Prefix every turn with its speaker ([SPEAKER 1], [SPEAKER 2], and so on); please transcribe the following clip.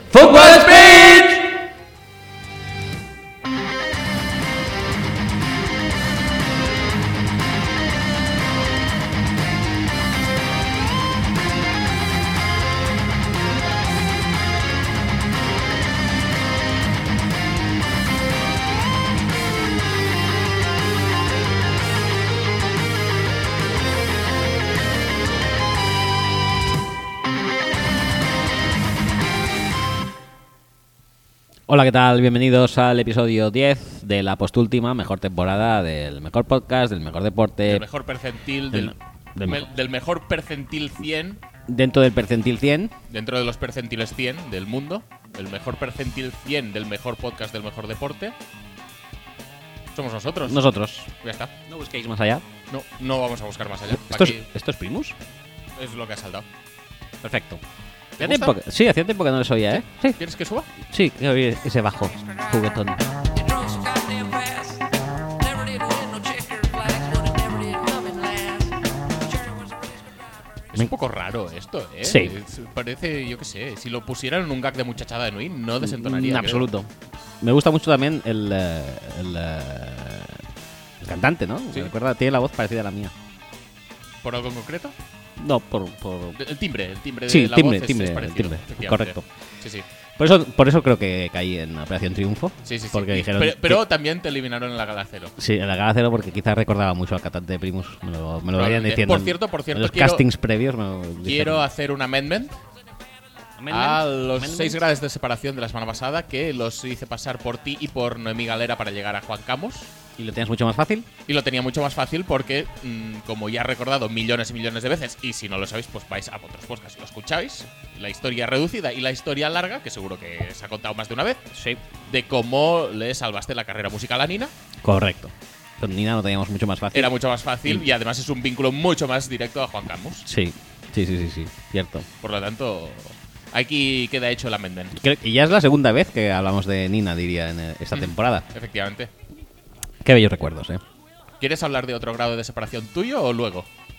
[SPEAKER 1] ¡Football Speech! Hola, ¿qué tal? Bienvenidos al episodio 10 de la postúltima mejor temporada del mejor podcast, del mejor deporte,
[SPEAKER 2] del mejor percentil
[SPEAKER 1] del-
[SPEAKER 2] del,
[SPEAKER 1] del
[SPEAKER 2] me-
[SPEAKER 1] mejor.
[SPEAKER 2] del mejor percentil 100
[SPEAKER 1] dentro del percentil 100.
[SPEAKER 2] dentro de los percentiles 100 del mundo, el mejor percentil 100 del mejor podcast del mejor deporte. Somos nosotros.
[SPEAKER 1] Nosotros.
[SPEAKER 2] Ya está.
[SPEAKER 1] No busquéis más allá.
[SPEAKER 2] No, no vamos a buscar más allá.
[SPEAKER 1] ¿Esto es,
[SPEAKER 2] Aquí
[SPEAKER 1] esto es Primus?
[SPEAKER 2] es lo que ha saltado.
[SPEAKER 1] Perfecto.
[SPEAKER 2] ¿Te
[SPEAKER 1] Hacía tiempo
[SPEAKER 2] gusta?
[SPEAKER 1] que- sí, hacía tiempo que no les oía, ¿eh? Sí,
[SPEAKER 2] ¿Quieres que suba?
[SPEAKER 1] sí, que oí ese bajo juguetón.
[SPEAKER 3] It drove so goddamn fast. Never did win no checker flags, but it never did come in last. Jerry was a really good driver.
[SPEAKER 2] Es un poco raro esto, ¿eh?
[SPEAKER 1] Sí.
[SPEAKER 2] Es- parece, yo qué sé, si lo pusieran en un gag de muchachada de Nui, no desentonaría.
[SPEAKER 1] Mm, En
[SPEAKER 2] creo.
[SPEAKER 1] absoluto. Me gusta mucho también el, eh, el, eh, el cantante, ¿no?
[SPEAKER 2] Sí.
[SPEAKER 1] Recuerda, tiene la voz parecida a la mía.
[SPEAKER 2] ¿Por algo en concreto?
[SPEAKER 1] No, por, por,
[SPEAKER 2] De- El timbre, el timbre de
[SPEAKER 1] Sí, el
[SPEAKER 2] la
[SPEAKER 1] timbre,
[SPEAKER 2] voz es-
[SPEAKER 1] timbre,
[SPEAKER 2] es
[SPEAKER 1] el
[SPEAKER 2] parecido,
[SPEAKER 1] timbre,
[SPEAKER 2] efectivamente.
[SPEAKER 1] correcto.
[SPEAKER 2] Sí, sí.
[SPEAKER 1] Por eso, por eso creo que caí en Operación Triunfo.
[SPEAKER 2] Sí, sí, sí.
[SPEAKER 1] Porque
[SPEAKER 2] Y-
[SPEAKER 1] dijeron.
[SPEAKER 2] pero
[SPEAKER 1] que-
[SPEAKER 2] pero también te eliminaron en la gala cero.
[SPEAKER 1] sí, en la gala cero, porque quizás recordaba mucho al cantante de Primus. Me lo, me lo venían
[SPEAKER 2] Probablemente.
[SPEAKER 1] diciendo.
[SPEAKER 2] Por
[SPEAKER 1] en-
[SPEAKER 2] cierto, por
[SPEAKER 1] en
[SPEAKER 2] cierto,
[SPEAKER 1] los
[SPEAKER 2] quiero-
[SPEAKER 1] castings previos me lo dijeron.
[SPEAKER 2] Quiero hacer un amendment a los
[SPEAKER 1] Amendment.
[SPEAKER 2] 6 grados de separación de la semana pasada que los hice pasar por ti y por Noemí Galera para llegar a Juan Camus.
[SPEAKER 1] ¿Y lo tienes mucho más fácil?
[SPEAKER 2] Y lo tenía mucho más fácil porque, mm, como ya he recordado millones y millones de veces, y si no lo sabéis, pues vais a otros podcasts y lo escucháis. La historia reducida y la historia larga, que seguro que se ha contado más de una vez,
[SPEAKER 1] Sí.
[SPEAKER 2] de cómo le salvaste la carrera musical a Nina.
[SPEAKER 1] Correcto. Con Nina lo teníamos mucho más fácil.
[SPEAKER 2] Era mucho más fácil y además es un vínculo mucho más directo a Juan Camus.
[SPEAKER 1] Sí, sí, sí, sí, sí. Cierto.
[SPEAKER 2] Por lo tanto, aquí queda hecho el amendment.
[SPEAKER 1] Creo- y ya es la segunda vez que hablamos de Nina, diría, en eh, esta
[SPEAKER 2] Mm.
[SPEAKER 1] temporada.
[SPEAKER 2] Efectivamente.
[SPEAKER 1] Qué bellos recuerdos, ¿eh?
[SPEAKER 2] ¿Quieres hablar de otro grado de separación tuyo o luego?